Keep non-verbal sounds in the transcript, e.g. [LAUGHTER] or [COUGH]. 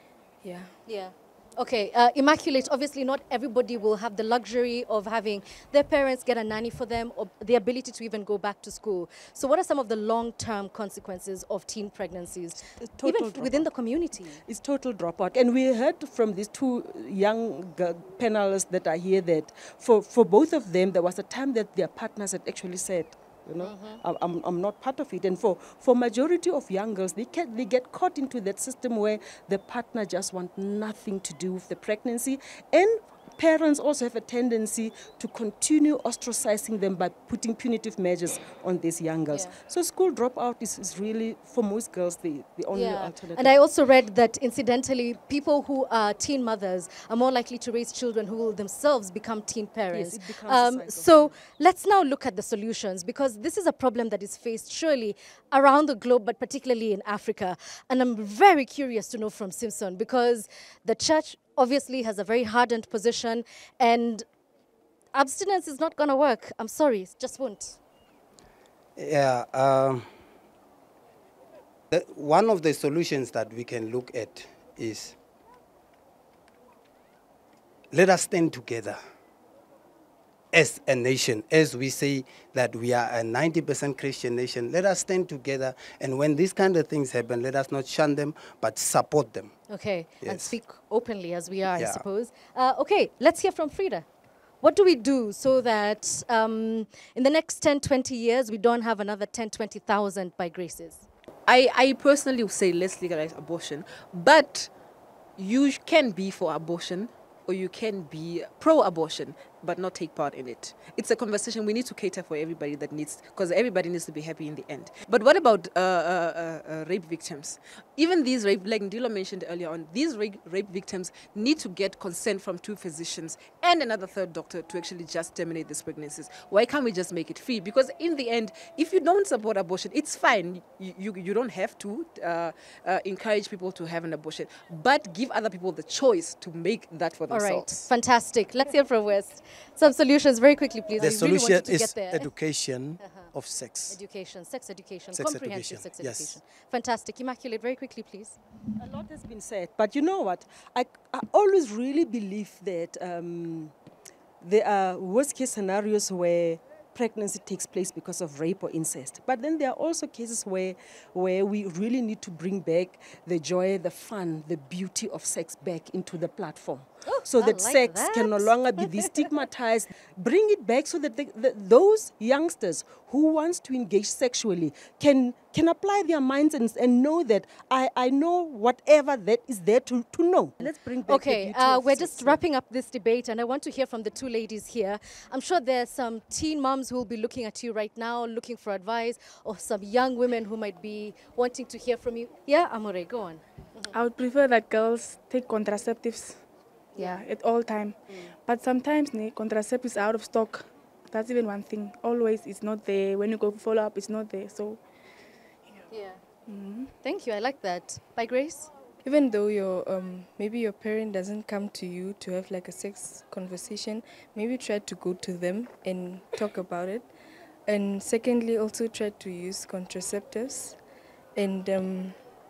yeah. Yeah. Okay, uh, Immaculate, obviously not everybody will have the luxury of having their parents get a nanny for them or the ability to even go back to school. So what are some of the long-term consequences of teen pregnancies, total even within the community? It's total dropout. And we heard from these two young panelists that are here that for, for both of them, there was a time that their partners had actually said, you know, mm-hmm. I'm, I'm, I'm not part of it. And for, for majority of young girls, they, get they get caught into that system where the partner just want nothing to do with the pregnancy. And parents also have a tendency to continue ostracizing them by putting punitive measures on these young girls. Yeah. So school dropout is, is really, for most girls, the, the only Yeah. alternative. And I also read that incidentally, people who are teen mothers are more likely to raise children who will themselves become teen parents. a um, cycle. so let's now look at the solutions because this is a problem that is faced surely around the globe, but particularly in Africa. And I'm very curious to know from Simpson because the church obviously has a very hardened position and abstinence is not going to work. I'm sorry, it just won't. Yeah. Um, the, one of the solutions that we can look at is let us stand together as a nation, as we say that we are a 90% Christian nation. Let us stand together, and when these kind of things happen, let us not shun them, but support them. Okay, and speak openly as we are, I suppose. Uh, okay, let's hear from Frida. What do we do so that um, in the next 10, 20 years, we don't have another 10, 20,000 by graces? I, I personally would say let's legalize abortion, but you can be for abortion or you can be pro abortion but not take part in it. It's a conversation we need to cater for everybody that needs, because everybody needs to be happy in the end. But what about uh, uh, uh, uh, rape victims? Even these rape, like Ndilo mentioned earlier on, these rape, rape victims need to get consent from two physicians and another third doctor to actually just terminate these pregnancies. Why can't we just make it free? Because in the end, if you don't support abortion, it's fine. You, you, you don't have to uh, uh, encourage people to have an abortion, but give other people the choice to make that for themselves. All right, themselves. fantastic. Let's hear from West. Some solutions very quickly, please. The I really want solution to is get there. education [LAUGHS] of sex. Education, sex education, Sex comprehensive education, sex yes. education. Fantastic. Immaculate, very quickly, please. A lot has been said, but you know what? I, I always really believe that um, there are worst case scenarios where pregnancy takes place because of rape or incest. But then there are also cases where, where we really need to bring back the joy, the fun, the beauty of sex back into the platform. So Oh, I that like sex can no longer be destigmatized. [LAUGHS] Bring it back so that the, the, those youngsters who wants to engage sexually can can apply their minds and, and know that I, I know whatever that is there to, to know. Let's bring back Okay, beauty uh, we're just yeah. wrapping up this debate, and I want to hear from the two ladies here. I'm sure there's some teen moms who will be looking at you right now, looking for advice, or some young women who might be wanting to hear from you. Yeah, Amore, go on. I would prefer that girls take contraceptives, yeah, at all time. But sometimes ne, contraceptives are out of stock. That's even one thing. Always it's not there. When you go follow up, it's not there. So Yeah. Thank you. I like that. By Grace. Even though your um, maybe your parent doesn't come to you to have like a sex conversation, maybe try to go to them and talk about it. And secondly, also try to use contraceptives. And um,